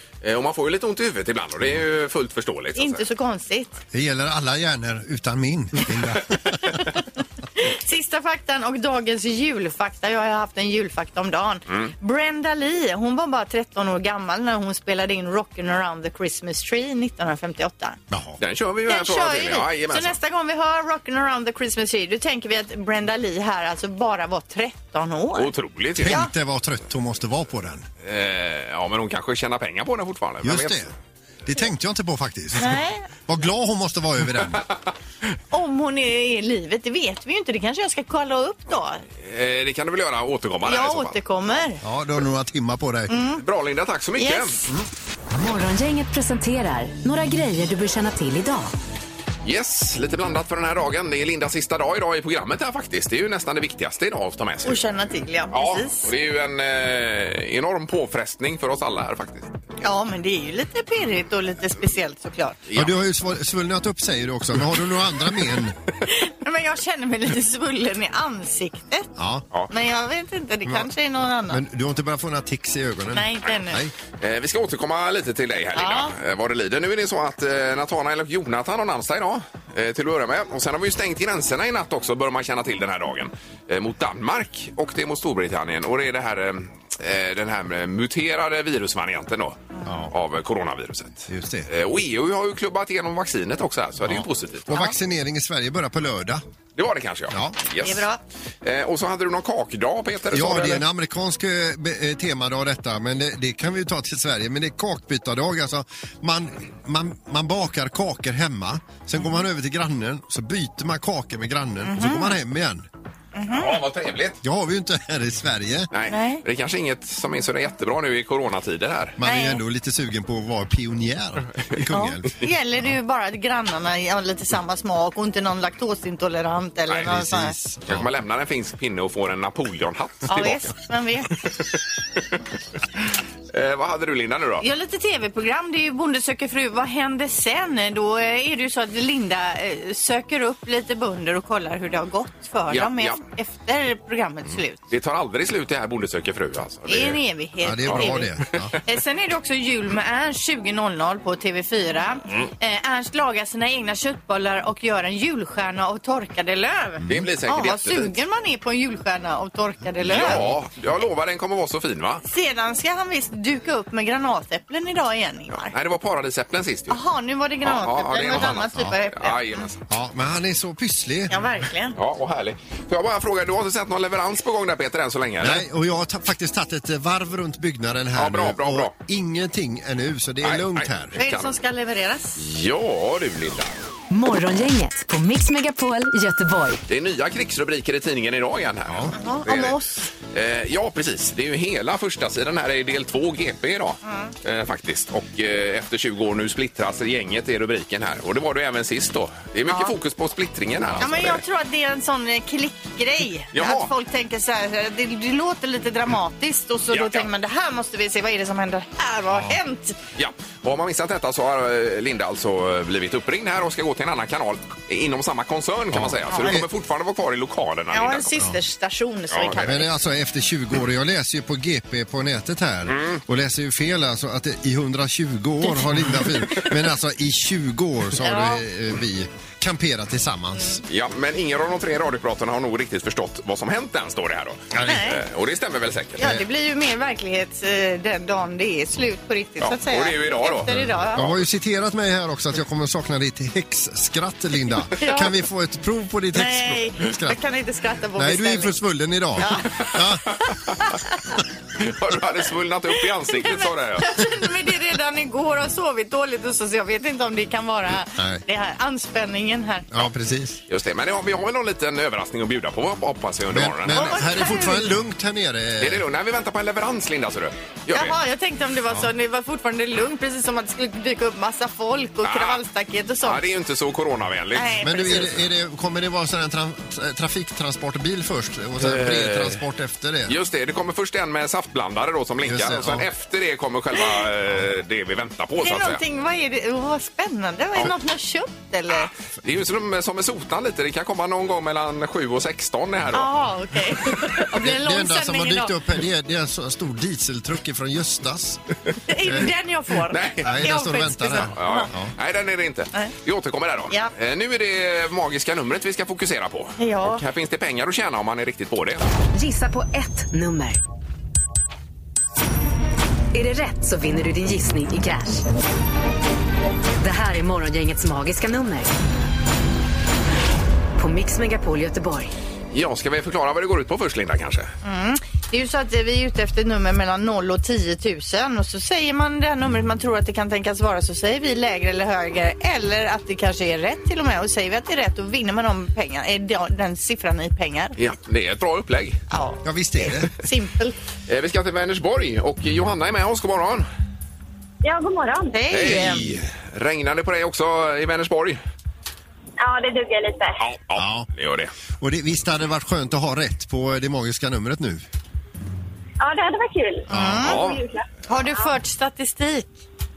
Eh, och man får ju lite ont i huvudet ibland och det är ju fullt förståeligt. att Inte säga. så konstigt. Det gäller alla hjärnor utan min. Linda. Sista faktan och dagens julfakta. Jag har haft en julfakta om dagen. Mm. Brenda Lee, hon var bara 13 år gammal när hon spelade in Rockin' around the Christmas tree 1958. Jaha. Den kör vi ju här Den från och kör till. ju Ja, vi. Så jajamensan. nästa gång vi hör Rockin' around the Christmas tree, då tänker vi att Brenda Lee här alltså bara var 13 år. Otroligt ju. Tänk dig vad trött hon måste vara på den. Eh, ja, men hon kanske tjänar pengar på den fortfarande. Vem Just vet? det. Det tänkte jag inte på faktiskt. Nej, Vad glad hon måste vara över den. om hon är i livet, det vet vi ju inte. Det kanske jag ska kolla upp då. Eh, det kan du väl göra och återkomma där i Jag så fall. återkommer. Ja, du har några timmar på dig. Mm. Bra Linda, tack så mycket. Yes. Morgongänget presenterar några grejer du bör känna till idag. Yes, lite blandat för den här dagen. Det är Lindas sista dag idag i programmet här faktiskt. Det är ju nästan det viktigaste idag att ta med sig. Och känna till, ja. Ja, Precis. och det är ju en eh, enorm påfrestning för oss alla här faktiskt. Ja, men det är ju lite pirrigt och lite speciellt såklart. Ja, du har ju svull- svullnat upp säger du också, men har du några andra men? Men jag känner mig lite svullen i ansiktet. Ja. Ja. Men jag vet inte, det kanske är någon annan. Men du har inte börjat få några tics i ögonen? Nej, inte ännu. Nej. Eh, vi ska återkomma lite till dig här Linda, eh, vad det lider. Nu är det så att eh, Nathanael och Jonathan har namnsdag idag eh, till att börja med. Och sen har vi ju stängt gränserna i natt också, bör man känna till den här dagen. Eh, mot Danmark och det är mot Storbritannien. Och det är det här, eh, eh, den här eh, muterade virusvarianten då, av eh, coronaviruset. E Just det. Eh, och EU har ju klubbat igenom vaccinet också här, så det är ju positivt. Och vaccinering i Sverige börjar på lördag. Det var det kanske, ja. Ja. Yes. Det är Eh, och så hade du någon kakdag, Peter? sa Ja, du, det är en eller? amerikansk eh, be- eh, temadag detta, men det, det kan vi ju ta till Sverige. Men det är kakbytardag, alltså man, man, man bakar kakor hemma, sen går man över till grannen, så byter man kakor med grannen och så Mhm. går man hem igen. Ja, vad trevligt. Det har vi ju inte här i Sverige. Nej. Nej. det är kanske inget som är så jättebra nu i coronatider här. Man är ju Nej. ändå lite sugen på att vara pionjär i Kungälv. Det gäller det ju bara att grannarna har lite samma smak och inte någon laktosintolerant eller Nej, någon sån här. Precis. Kanske man lämnar en finsk pinne och får en Napoleonhatt Ja, tillbaka. visst, vem vet. eh, vad hade du, Linda, nu då? Ja, lite tv-program. Det är ju Bonde söker fru. Vad händer sen? Då eh, är det ju så att Linda eh, söker upp lite bönder och kollar hur det har gått för Ja, dem e- ja. efter programmets slut. Det tar aldrig slut det här Bonde söker fru alltså. Det är en Det- evighet. Ja, det är bra evigt. det. Ja. Eh, Sen är det också jul med Ernst 20.00 på TV4. Mm. Eh, Ernst lagar sina egna köttbollar och gör en julstjärna av torkade löv. Det blir säkert Ja, vad jättefint. sugen man är på en julstjärna av torkade löv. Ja, jag lovar den kommer vara så fin va? Sedan ska han visst duka upp med granatäpplen idag igen, Ingmar. Nej, det var paradisäpplen sist ju. Jaha, nu var det Ja, ja, det är granatäpplen, något något annat typ av Ja, äpple. jajamensan. Ja, men han är så pysslig. Ja, verkligen. Ja, och härligt. Får jag bara fråga, du har inte sett någon leverans på gång där Peter än så länge? eller? Nej, och jag har ta- faktiskt tagit ett eh, varv runt byggnaden här Ja, bra, nu, bra, och bra. ingenting ännu, så det är Nej, lugnt nej. här. Vad är det som ska levereras? Ja du Linda. Morgongänget på Mix Megapol Göteborg. Det är nya krigsrubriker i tidningen idag igen här. Ja, Det är det. om oss. Eh, ja, precis. Det är ju hela första sidan här är del 2 GP idag. Eh, faktiskt. Och eh, efter 20 år nu splittras gänget är rubriken här. Och det var du även sist då. Det är mycket fokus på splittringen här. Ja, alltså. men Det- jag tror att det är en sån eh, klickgrej. Jaha. Att folk tänker så här, det, det låter lite dramatiskt och så Ja, då ja. tänker man det här måste vi se, vad är det som händer här? Vad har hänt? Ja, och har man missat detta så har eh, Linda alltså eh, blivit uppringd här och ska gå till en annan kanal inom samma koncern kan man säga. Så du kommer fortfarande vara kvar i lokalerna. Ja, Linda. en systerstation som Ja, vi kallar Men det. det är alltså efter 20 år, jag läser ju på GP på nätet här Mm. och läser ju fel alltså att det- i 120 år har Linda Fyrebo, men alltså i 20 år så har Ja. det, eh, vi kamperat tillsammans. Ja, men ingen av de tre radiopratarna har nog riktigt förstått vad som hänt än, står det här då. Nej. Eh, Och det stämmer väl säkert? Ja, det blir ju mer verklighet eh, den dagen det är slut på riktigt Ja, så att säga. och det är ju idag då. Efter idag, Jag ja. har ju citerat mig här också att jag kommer sakna ditt häxskratt Linda. Ja. Kan vi få ett prov på ditt Nej, jag häxskratt? kan inte skratta på Nej, du är beställning. försvullen idag. Ja. Ja, du hade svullnat upp i ansiktet, sa det. ja. Jag kände mig det redan igår och har sovit dåligt och så, så jag vet inte om det kan vara Nej. det här anspänningen här. ja, precis. Just det, men ja, vi har väl någon liten överraskning att bjuda på, hoppas jag, under Men, morgonen. men vad här är kul. fortfarande lugnt här nere. Är det lugnt? Nej, vi väntar på en leverans, Linda, ser du. Gör vi. Jaha, jag tänkte om det var så. Det var fortfarande lugnt, precis som att det skulle dyka upp massa folk och Ah. kravallstaket och Ja, sånt. det är ju inte så coronavänligt. Nej, Men du, är precis. det, är det, kommer det vara sån här tra, tra- trafiktransportbil först och sen Eh. brevtransport efter det? Just det, det kommer först en med saftblandare då som blinkar Just det, och sen ja. efter det kommer själva eh, det vi väntar på så Det är att säga. någonting, vad är det? Oh, vad spännande. Vad är det något ni har köpt eller? Det är ju som, som med sotan lite, det kan komma någon gång mellan 7 och 16 det här då. Jaha, okej. Det blir en Det lång enda som har sändning dykt idag. upp här det är, det är en så stor dieseltruck ifrån Göstas. Det är den jag får. Nej. Nej, den Jag står och vet väntar här. inte. Ja. Ja. Nej, den är det inte. Nej. Vi återkommer där då. Ja. Eh, Nu är det magiska numret vi ska fokusera på. Ja. Och här finns det pengar att tjäna om man är riktigt på det. Gissa på ett nummer. Är det rätt så vinner du din gissning i cash. Det här är Morgongängets magiska nummer. På Mix Megapol Göteborg. Ja, ska vi förklara vad det går ut på först Linda kanske? Det är ju så att eh, vi är ute efter ett nummer mellan 0 och 10 000 och så säger man det här numret man tror att det kan tänkas vara så säger vi lägre eller högre eller att det kanske är rätt till och med och säger vi att det är rätt då vinner man de pengarna, eh, de- den siffran i pengar. Ja, det är ett bra upplägg. Ja, Ja, visst är det. simpelt. Eh, Vi ska till Vänersborg och Johanna är med oss. God morgon! Ja, god morgon. Hej! Regnar det på dig också i Vänersborg? Ja, det duggar lite. Ja, ja, det gör det. Och det, visst hade det varit skönt att ha rätt på det magiska numret nu? Ja, det hade varit kul. Ja. Har du fört statistik?